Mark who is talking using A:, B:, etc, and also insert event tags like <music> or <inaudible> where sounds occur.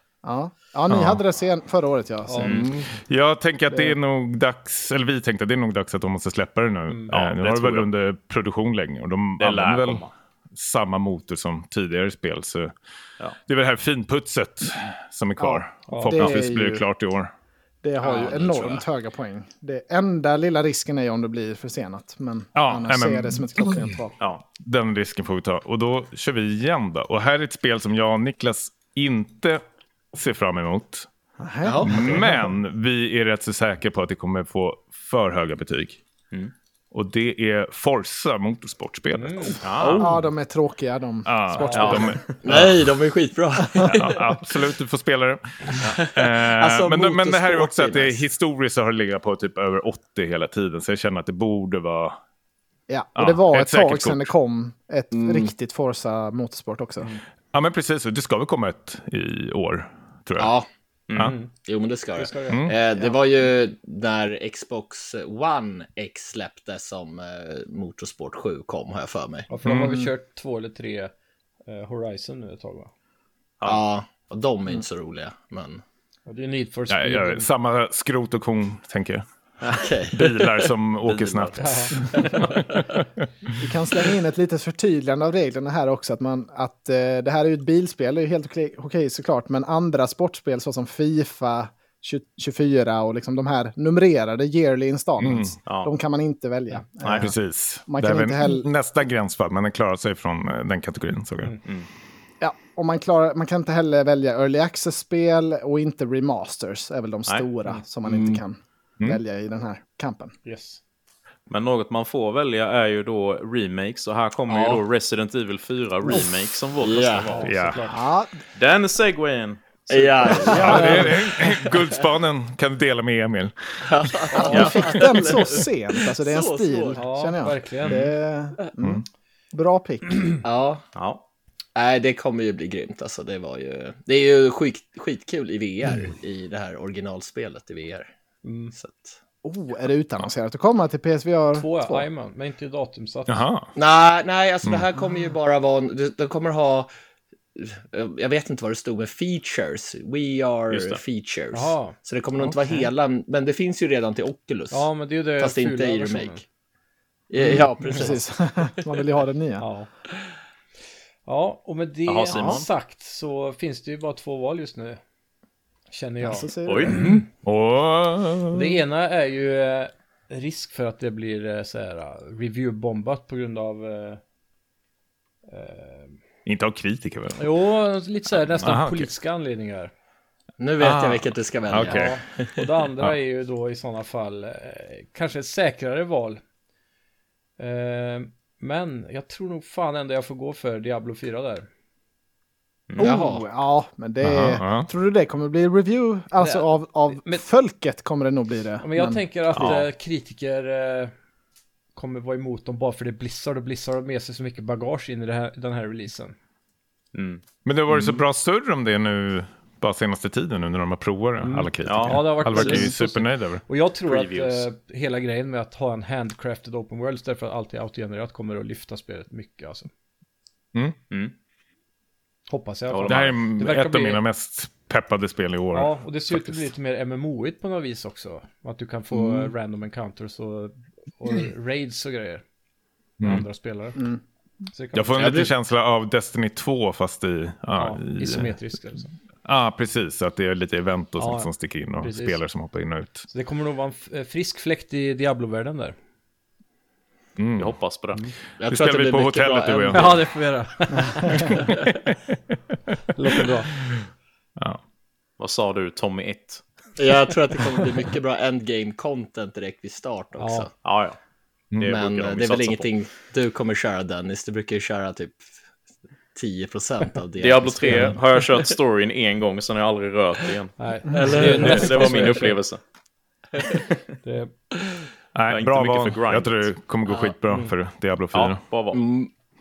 A: Ja, ja ni hade det sen, förra året ja. Mm. Så.
B: Jag tänker att det
C: Eh.
B: är nog dags, eller vi tänkte att det är nog dags att de måste släppa det nu.
C: Mm. Ja,
B: eh,
C: det
B: nu har det
C: tror
B: väl
C: jag.
B: under produktion länge och de
C: Det lär
B: använder väl
C: komma.
B: samma motor som tidigare spel. Så
C: Ja.
B: Det är väl det här finputset som är kvar. Förhoppningsvis
A: det är
B: blir
A: ju-
B: det klart i år.
A: Det har ju
D: det tror
A: enormt höga poäng. Det enda lilla risken är ju om det blir försenat. Men
B: Ja,
A: annars
B: nej, men-
A: ser jag det som ett klockrent val.
C: Ja.
B: Den risken får vi ta. Och då kör vi igen då. Och här är ett spel som jag och Niklas inte ser fram emot.
A: Nähä.
B: Men vi är rätt så säkra på att det kommer få för höga betyg.
C: Mm.
B: Och det är Forza Motorsportspelet.
E: Mm.
A: Ja, de är tråkiga de.
B: Ja,
A: Sportspel.
B: de-
D: Nej, de är skitbra.
B: ja, absolut, du får spela det. Eh,
D: Alltså,
B: men, men det här är också att det är,
D: motorsport,
B: historiskt så har det legat på typ över 80 hela tiden. Så jag känner att det borde vara...
A: Ja, och
B: Ja,
A: det var
B: ett
A: ett, tag
B: säkert
A: sedan
B: kort.
A: det kom ett riktigt Forza Motorsport också.
B: Ja, men precis. Det ska väl komma ett i år, tror jag.
D: Ja.
B: Mm.
D: Jo, men det ska det.
E: ska det.
D: Eh, det var ju när Xbox One X släpptes som eh, Motorsport 7 kom, har jag för mig.
E: Ja, för de har
A: Mm.
E: väl kört två eller tre eh, Horizon nu ett tag va?
D: Ja, och de är inte så roliga, men <laughs>
E: Och det är Need for
B: Ja,
E: Speed.
B: ja, samma skrot och kon, tänker jag.
D: okej.
B: Bilar som åker snabbt.
A: Vi kan slänga in ett litet förtydligande av reglerna här också. Att, man, att eh, det här är ju ett bilspel, det är ju helt okej okej såklart. Men andra sportspel såsom Fifa 20, 24 och liksom de här numrerade yearly installments.
C: ja.
A: De kan man inte välja.
B: Nej, precis.
A: Man
B: det
A: kan
B: är väl
A: inte heller-
B: nästa gränsfall, men den klarar sig från eh, den kategorin. Såg jag.
A: Ja, och man, klarar, man kan inte heller välja early access-spel och inte remasters. är väl de
C: Nej.
A: stora som man inte kan välja i den här kampen.
E: Yes.
C: Men något man får välja är ju då remakes och här kommer
D: Ja.
C: ju då Resident Evil 4 remake som vårt nästa
D: Ja.
C: val.
B: Ja.
A: Ja,
C: Den segwayen!
D: Ja,
B: Ja, det är, det är- <laughs> guldspanen kan du dela med Emil.
A: du fick den så sent. Alltså det är en
D: Så
A: stil,
D: svårt.
E: Ja,
A: känner jag.
E: verkligen.
A: Det är, mm. Bra pick.
D: ja.
C: Ja.
D: Nej, det kommer ju bli grymt alltså. Det var ju, det är ju skit, skitkul i VR, i det här originalspelet i VR. Så att...
A: Oh, är det utannonserat att komma till PSVR 2?
E: Två, ja. Jajamän, men inte datumsatt.
B: Jaha.
D: Nej, nej, alltså
C: Mm.
D: det här kommer ju bara vara, en- det, det kommer ha, eh, jag vet inte vad det stod med features, we
C: Just
D: are
C: det.
D: features.
E: Jaha.
D: Så det kommer nog inte vara hela, men det finns ju redan till Oculus.
E: Ja, men det är ju det
D: fast inte
E: fula Mm.
D: i
E: versionen.
D: remake. Eh, Ja, precis.
A: Precis, <laughs> man vill ju ha den nya.
E: Ja. Ja, och med det
C: Jaha, Simon.
E: sagt så finns det ju bara två val just nu. Känner jag.
A: Så ser
C: Oj.
A: du.
D: Mm.
B: Och...
E: Det ena är ju eh, risk för att det blir eh, så här eh, review-bombat på grund av eh,
B: Inte av kritiker väl?
E: Jo, lite så här nästan
B: Aha, Ah, okej.
E: politiska anledningar.
D: Nu vet
B: Ah.
D: jag vilket du ska välja.
B: Okej.
E: Ja, och det andra
B: <laughs> Ja.
E: är ju då i sådana fall eh, kanske ett säkrare val. Eh, men jag tror nog fan ändå jag får gå för Diablo 4 där.
A: Oh,
D: Jaha.
A: ja, men det...
B: Jaha, ja.
A: Tror du det kommer bli review? Alltså
E: Nej.
A: av, av
E: Men-
A: folket kommer det nog bli det.
E: Ja, Men jag
A: Men-
E: tänker att
B: Ja.
E: eh, kritiker eh, kommer vara emot dem bara för det är Blizzard och Blizzard har med sig så mycket bagage in i det här, den här releasen.
C: Mm.
B: Men det har varit så bra surr om det nu, bara senaste tiden nu när de har provat det, alla kritiker.
C: Ja,
E: det har varit
B: Alla verkar ju
E: precis så-
B: supernöjda över det.
E: Och jag tror
C: Previews.
E: att eh, hela grejen med att ha en handcrafted open world istället för att allt är autogenererat kommer att lyfta spelet mycket alltså.
B: Mm.
C: Mm.
E: Hoppas jag. i
C: Jag
E: alla
C: håller
B: Det
E: fall.
B: här
E: Det
B: är
E: verkar
B: ett
E: bli-
B: av mina mest peppade spel i år.
E: Ja, och det ser ut att bli
B: faktiskt. Mm.
E: lite mer MMO-igt på något vis också. Att du kan få eh, random encounters och,
B: <clears throat>
E: och raids och grejer. Med andra spelare. Så det kan
B: Mm. Jag får en
E: Ja,
B: liten känsla av Destiny 2 fast i... Ja,
E: ja,
B: i,
E: isometriskt. Alltså.
B: ja precis. Att det är lite event och sånt
E: Ja,
B: som sticker in och
E: precis.
B: spelare som hoppar in och ut.
E: Så det kommer nog vara en f- eh, frisk fläkt i Diablo-världen där.
C: Jag hoppas på det.
E: Mm.
B: Det
D: Jag tror
B: ska
D: att det
B: bli
D: blir
B: på
D: mycket
B: hotellet
D: bra
B: du och
D: ämne.
B: jag.
E: det får vi göra. Låter bra.
C: Vad sa du, Tommy 1?
D: Jag tror att det kommer bli mycket bra endgame content direkt vid start också.
E: Ja.
C: Ja, ja. Det
D: Men
C: brukar de
D: eh,
C: ju
D: det är väl
C: satsa på.
D: ingenting du kommer köra Dennis, du brukar ju köra typ 10% av det.
C: Diablo 3 har jag kört storyn en gång, sen har jag aldrig rört det igen.
E: Nej,
C: Det, det var min upplevelse.
E: det,
C: Jag är
B: Nej,
C: inte
B: bra
C: mycket
B: val.
C: för grind.
B: Jag tror det kommer gå skitbra
E: Mm.
B: för Diablo 4.
C: Ja, bra val.
D: Mm.